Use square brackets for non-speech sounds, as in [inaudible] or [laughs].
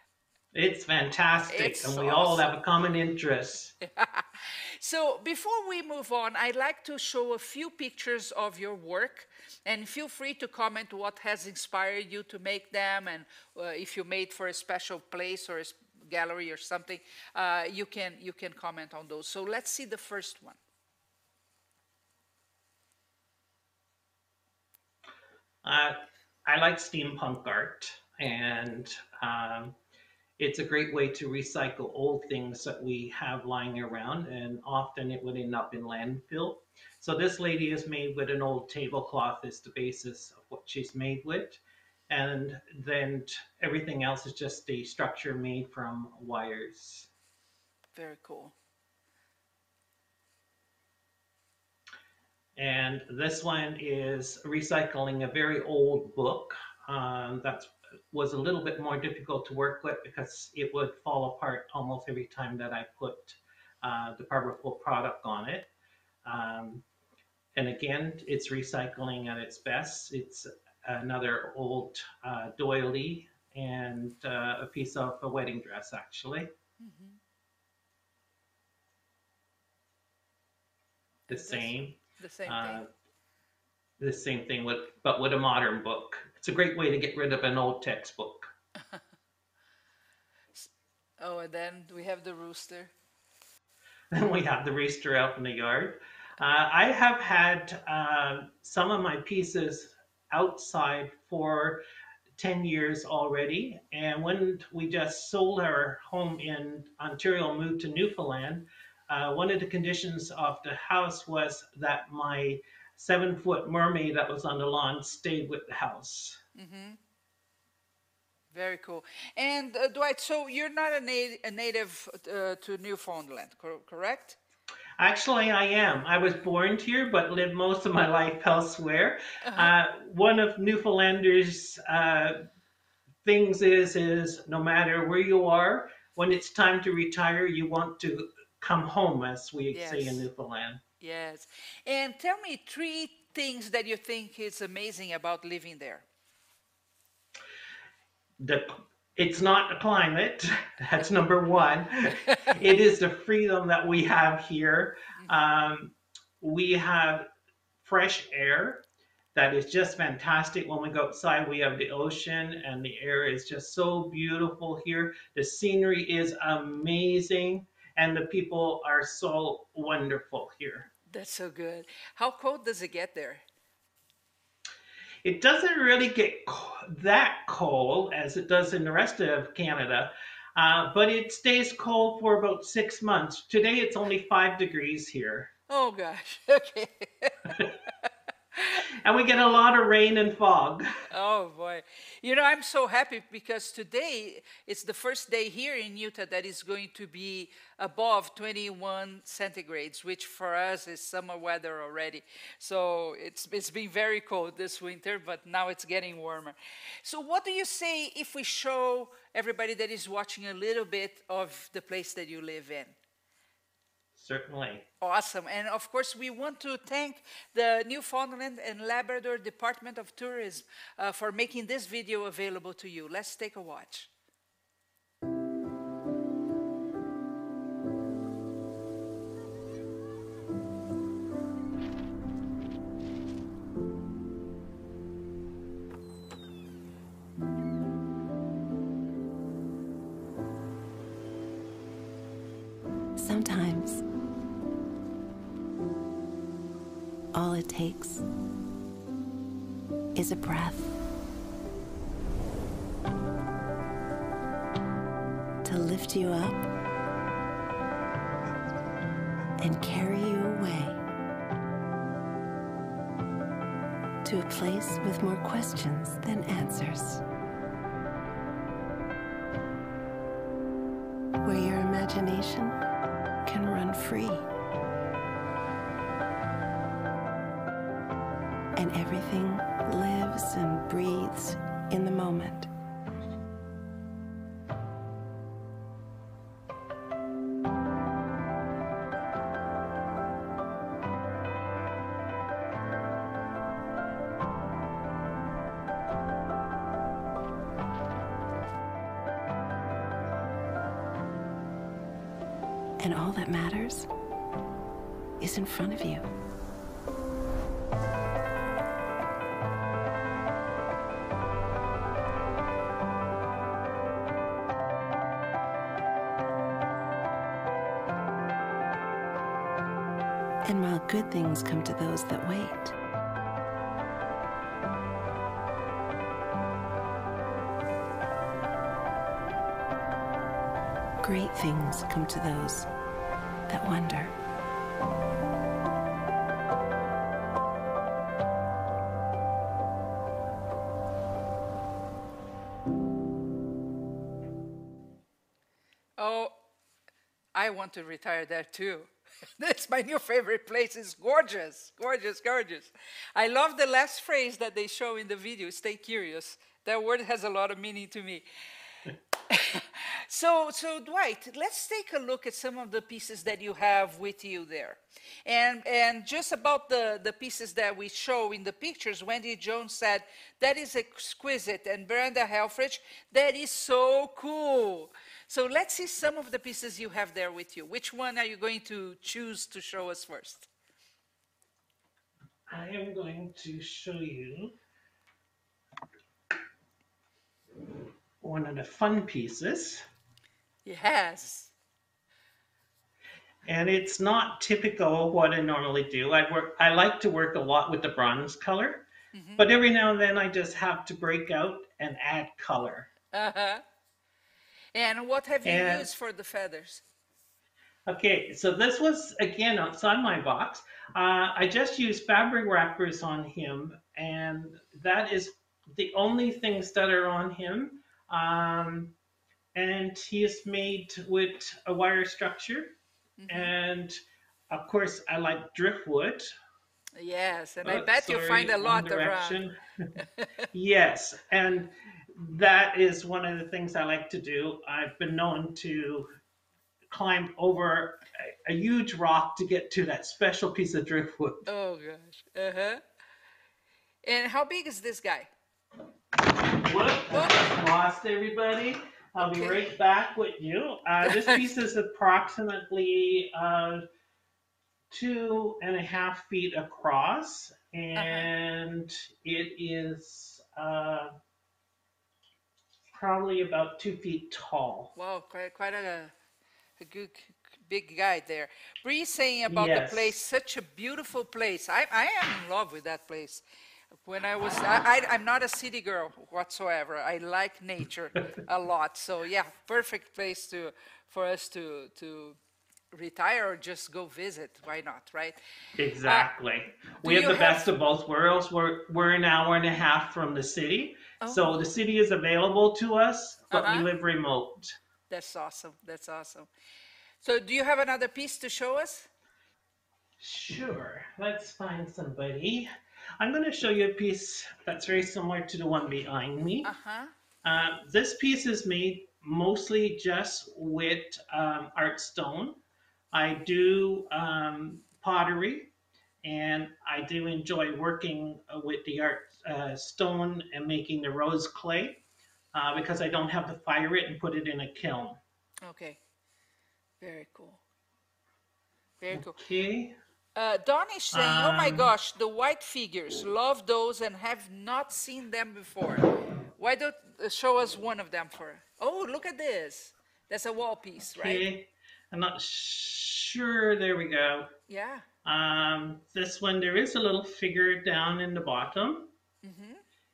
It's fantastic, It's and we all have a common interest. [laughs] So before we move on, I'd like to show a few pictures of your work and feel free to comment what has inspired you to make them and uh, if you made for a special place or a gallery or something, uh, you, can, you can comment on those. So let's see the first one. Uh, I like steampunk art, and um, it's a great way to recycle old things that we have lying around, and often it would end up in landfill. So this lady is made with an old tablecloth as the basis of what she's made with, and then everything else is just a structure made from wires. Very cool. And this one is recycling a very old book um, that was a little bit more difficult to work with because it would fall apart almost every time that I put uh, the Paverpol product on it. Um, and again, it's recycling at its best. It's another old uh, doily and uh, a piece of a wedding dress, actually. Mhm. The this- same. The same Uh, thing. the same thing with, but with a modern book. It's a great way to get rid of an old textbook. [laughs] Oh, and then we have the rooster. Then we have the rooster out in the yard. Uh, I have had uh, some of my pieces outside for 10 years already. And when we just sold our home in Ontario and moved to Newfoundland, uh, one of the conditions of the house was that my seven foot mermaid that was on the lawn stayed with the house. hmm Very cool. And uh, Dwight, so you're not a, nat- a native uh, to Newfoundland, cor- correct? Actually, I am. I was born here, but lived most of my life [laughs] elsewhere. Uh, one of Newfoundlanders' uh, things is is no matter where you are, when it's time to retire, you want to come home, as we say in Yes. Newfoundland. Yes. And tell me three things that you think is amazing about living there. The it's not the climate. [laughs] That's number one. [laughs] it is the freedom that we have here. Um, we have fresh air that is just fantastic. When we go outside, we have the ocean, and the air is just so beautiful here. The scenery is amazing, and the people are so wonderful here. That's so good. How cold does it get there? It doesn't really get that cold as it does in the rest of Canada, uh, but it stays cold for about six months. Today it's only five degrees here, Oh gosh. [laughs] Okay. [laughs] and we get a lot of rain and fog. oh boy. You know, I'm so happy because today it's the first day here in Utah that is going to be above 21 centigrades, which for us is summer weather already. So it's it's been very cold this winter, but now it's getting warmer. So what do you say if we show everybody that is watching a little bit of the place that you live in? Certainly. Awesome. And of course, we want to thank the Newfoundland and Labrador Department of Tourism uh, for making this video available to you. Let's take a watch. Is a breath to lift you up and carry you away to a place with more questions than answers. And all that matters is in front of you. And while good things come to those that wait, great things come to those that wonder. Oh, I want to retire there too. [laughs] That's my new favorite place. It's gorgeous, gorgeous, gorgeous. I love the last phrase that they show in the video, stay curious. That word has a lot of meaning to me. So, so Dwight, let's take a look at some of the pieces that you have with you there. And, and just about the, the pieces that we show in the pictures, Wendy Jones said, that is exquisite. And Brenda Helfrich, that is so cool. So let's see some of the pieces you have there with you. Which one are you going to choose to show us first? I am going to show you one of the fun pieces. Yes. And it's not typical what I normally do. I work I like to work a lot with the bronze color, Mm-hmm. but every now and then I just have to break out and add color. Uh-huh. And what have you And- used for the feathers? Okay, so this was again outside my box. Uh, I just used fabric wrappers on him, and that is the only things that are on him. Um, and he is made with a wire structure, Mm-hmm. and of course I like driftwood. Yes, and I Oh, bet you find a lot around. [laughs] [laughs] yes, and that is one of the things I like to do. I've been known to climb over a, a huge rock to get to that special piece of driftwood. [laughs] Oh gosh. Uh-huh. And how big is this guy? Whoop, just lost everybody. I'll be right back with you. Uh, this [laughs] piece is approximately uh, two and a half feet across, and it is uh, probably about two feet tall. Wow, quite quite a, a good big guy there. Bree saying about Yes. the place, such a beautiful place. I, I am in love with that place. When I was, I, I, I'm not a city girl whatsoever. I like nature a lot. So yeah, perfect place to for us to to retire or just go visit. Why not, right? Exactly. we have the have- best of both worlds. We're we're an hour and a half from the city, Oh. so the city is available to us, but Uh-huh. we live remote. That's awesome. That's awesome. So do you have another piece to show us? Sure. Let's find somebody. I'm going to show you a piece that's very similar to the one behind me. Uh-huh. Uh, this piece is made mostly just with um, art stone. I do um, pottery, and I do enjoy working uh, with the art uh, stone and making the rose clay uh, because I don't have to fire it and put it in a kiln. Okay. Very cool. Very cool. Okay. Uh, Don is saying, oh my Um, gosh, the white figures, love those and have not seen them before. Why don't uh, show us one of them for? Oh, look at this. That's a wall piece, right? Okay. I'm not sure. There we go. Yeah. Um, this one, there is a little figure down in the bottom. mm-hmm.